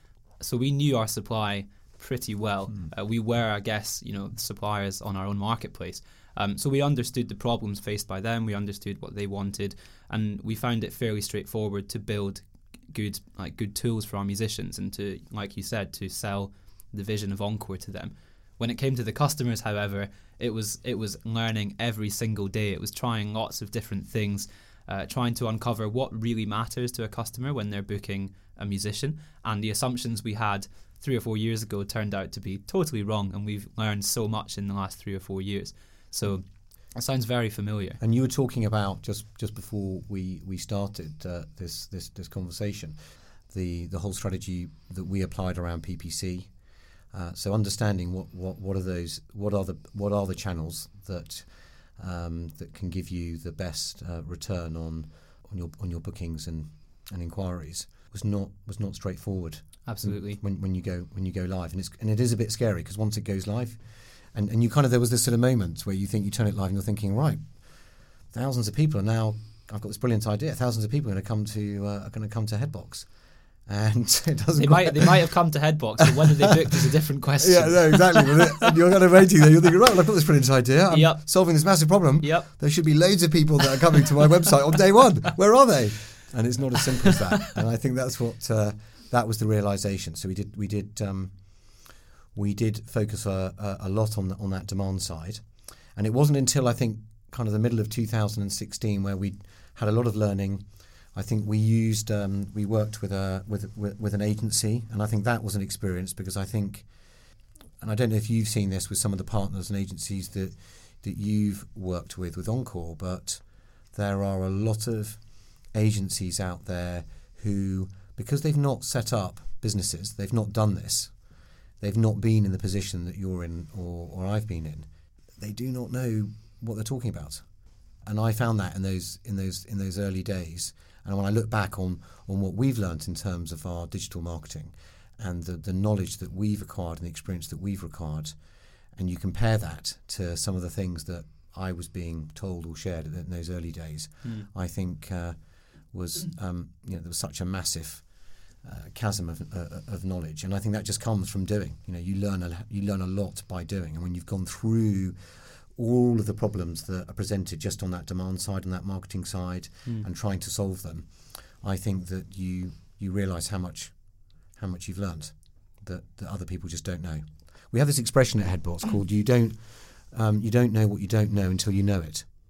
so we knew our supply pretty well. Uh, we were, I guess, you know, suppliers on our own marketplace. Um, so we understood the problems faced by them. We understood what they wanted, and we found it fairly straightforward to build good, like good tools for our musicians, and to, like you said, to sell the vision of Encore to them. When it came to the customers, however, it was it was learning every single day. It was trying lots of different things, uh, trying to uncover what really matters to a customer when they're booking a musician. And the assumptions we had three or four years ago turned out to be totally wrong, and we've learned so much in the last three or four years. So it sounds very familiar. And you were talking about just just before we we started uh, this this this conversation, the the whole strategy that we applied around PPC. Uh, so understanding what, what, what are those what are the what are the channels that um, that can give you the best uh, return on on your on your bookings and, and inquiries was not was not straightforward Absolutely. when, when you go when you go live. And it's and it is a bit scary because once it goes live and, and you kind of there was this sort of moment where you think you turn it live and you're thinking right thousands of people are now I've got this brilliant idea. Thousands of people are going to come to uh, are going to come to Headbox and it doesn't. They might they might have come to Headbox, but whether they booked is a different question. Yeah, no, exactly. and you're kind of waiting there. You're thinking, right, well, I've got this brilliant idea. I'm Yep. solving this massive problem. Yep. There should be loads of people that are coming to my website on day one. Where are they? And it's not as simple as that. And I think that's what uh, that was the realization. So we did we did um, we did focus a, a, a lot on the, on that demand side, and it wasn't until I think kind of the middle of 2016 where we had a lot of learning. I think we used um, we worked with a with, with with an agency, and I think that was an experience because I think, and I don't know if you've seen this with some of the partners and agencies that that you've worked with with Encore, but there are a lot of agencies out there who, because they've not set up businesses, they've not done this, they've not been in the position that you're in or, or I've been in, they do not know what they're talking about. And I found that in those in those in those early days. And when I look back on on what we've learnt in terms of our digital marketing and the, the knowledge that we've acquired and the experience that we've acquired, and you compare that to some of the things that I was being told or shared in those early days, I think uh, was um, you know there was such a massive uh, chasm of, uh, of knowledge, and I think that just comes from doing. You know, you learn a, you learn a lot by doing, and when you've gone through all of the problems that are presented just on that demand side and that marketing side, and trying to solve them, I think that you you realise how much how much you've learned that, that other people just don't know. We have this expression at Headbox called "you don't um, you don't know what you don't know until you know it."